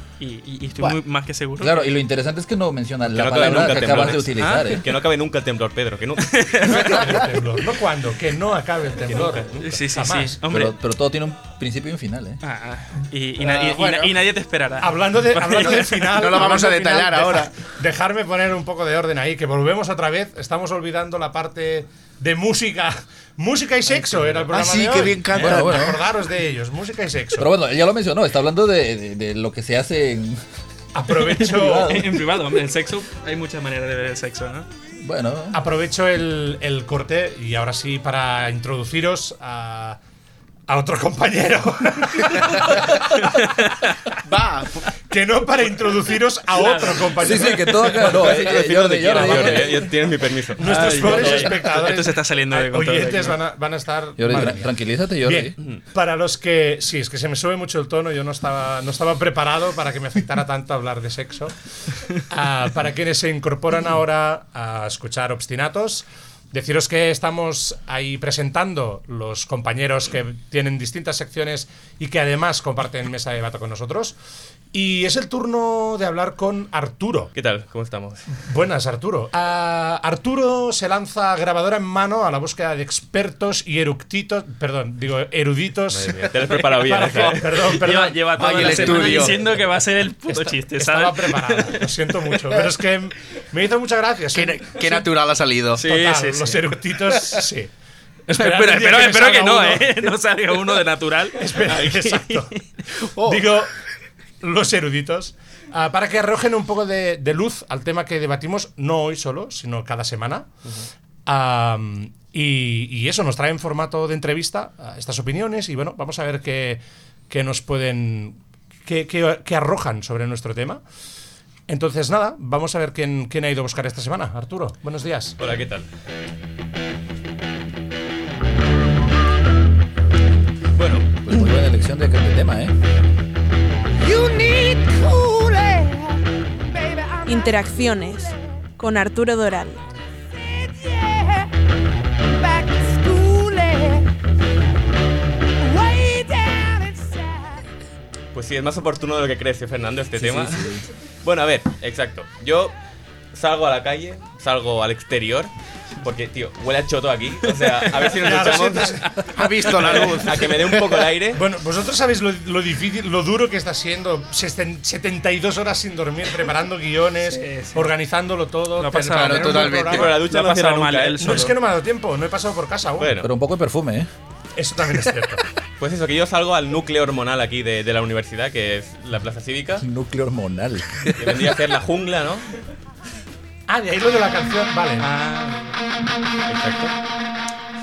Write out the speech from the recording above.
Y, y- y estoy Bueno, muy más que seguro. Claro, que- y lo interesante es que no menciona la no palabra nunca que acabas de utilizar, Ah, ¿eh? Que no acabe nunca el temblor, Pedro. Que no. No acabe el temblor. No cuando, que no acabe el temblor. Sí, sí, Jamás. sí. Hombre. Pero, pero todo tiene un principio y un final, ¿eh? Ah, ah. y, y Ah, y bueno. y nadie te esperará. Hablando, de, hablando del final. No lo vamos a del final, detallar deja- ahora. Dejarme poner un poco de orden ahí, que volvemos otra vez. Estamos olvidando la parte de música. Música y sexo era el programa Ah, sí, de que bien cantan. Bueno, bueno. Acordaros de ellos, música y sexo. Pero bueno, ya lo mencionó, está hablando de, de- de lo que se hace en... aprovecho, en, en privado, hombre, el sexo, hay muchas maneras de ver el sexo, ¿no? Bueno, aprovecho el, el corte y ahora sí para introduciros a, a otro compañero. Va, que no para introduciros a otro sí, compañero. sí, que todo acá... No, eh, eh, Jordi, Jordi, tienes mi permiso. Nuestros pobres espectadores. esto se está saliendo de control Oyentes van a, van a estar. Jordi, tra- tranquilízate, Jordi. Bien, para los que. Sí, es que se me sube mucho el tono. Yo no estaba, no estaba preparado para que me afectara tanto hablar de sexo. Ah, para quienes se incorporan ahora a escuchar Obstinatos, deciros que estamos ahí presentando los compañeros que tienen distintas secciones y que además comparten mesa de debate con nosotros. Y es el turno de hablar con Arturo. ¿Qué tal? ¿Cómo estamos? Buenas, Arturo. Ah, Arturo se lanza grabadora en mano a la búsqueda de expertos y eructitos, perdón, digo eruditos. Madre mía, te lo has preparado bien. Para que- ¿eh? perdón, perdón. Lleva, lleva toda Ay, el semana estudio. diciendo que va a ser el puto Esta- chiste, Estaba ¿sabes? preparado, lo siento mucho, pero es que me hizo mucha gracia. qué, sí, qué natural ha salido. Sí, total, sí, sí. los eructitos, sí. Espera, espero, que salga no, uno. ¿eh? No salga uno de natural. Espera, exacto. Digo, los eruditos, ah, para que arrojen un poco de, de luz al tema que debatimos, no hoy solo, sino cada semana. Y, y eso nos trae en formato de entrevista ah, estas opiniones y bueno, vamos a ver qué, qué nos pueden, qué, qué- qué arrojan sobre nuestro tema. Entonces, nada, vamos a ver quién, quién ha ido a buscar esta semana. Arturo, buenos días. Hola, ¿qué tal? Bueno, Pues muy buena elección de, de tema, ¿eh? Interacciones con Arturo Doral. pues sí, es más oportuno de lo que crees, ¿eh, Fernando, este tema. Bueno, a ver, exacto. Yo salgo a la calle, salgo al exterior, porque, tío, huele a choto aquí. O sea, a ver si nos echamos Ha visto la luz. a que me dé un poco el aire. Bueno, vosotros sabéis lo, lo difícil, lo duro que está siendo sesten- 72 horas sin dormir, preparando guiones, organizándolo todo. Ha pasado, para claro, totalmente. Pero la programa. ducha ha no cierra pasado nunca, ¿eh? él No, es que no me ha dado tiempo, no he pasado por casa aún. Bueno, Pero un poco de perfume, ¿eh? Eso también es cierto. pues eso, que yo salgo al núcleo hormonal aquí de, de la universidad, que es la Plaza Cívica, Núcleo hormonal. que vendría a ser la jungla, ¿no? ah, de ahí lo de la canción, vale. Exacto.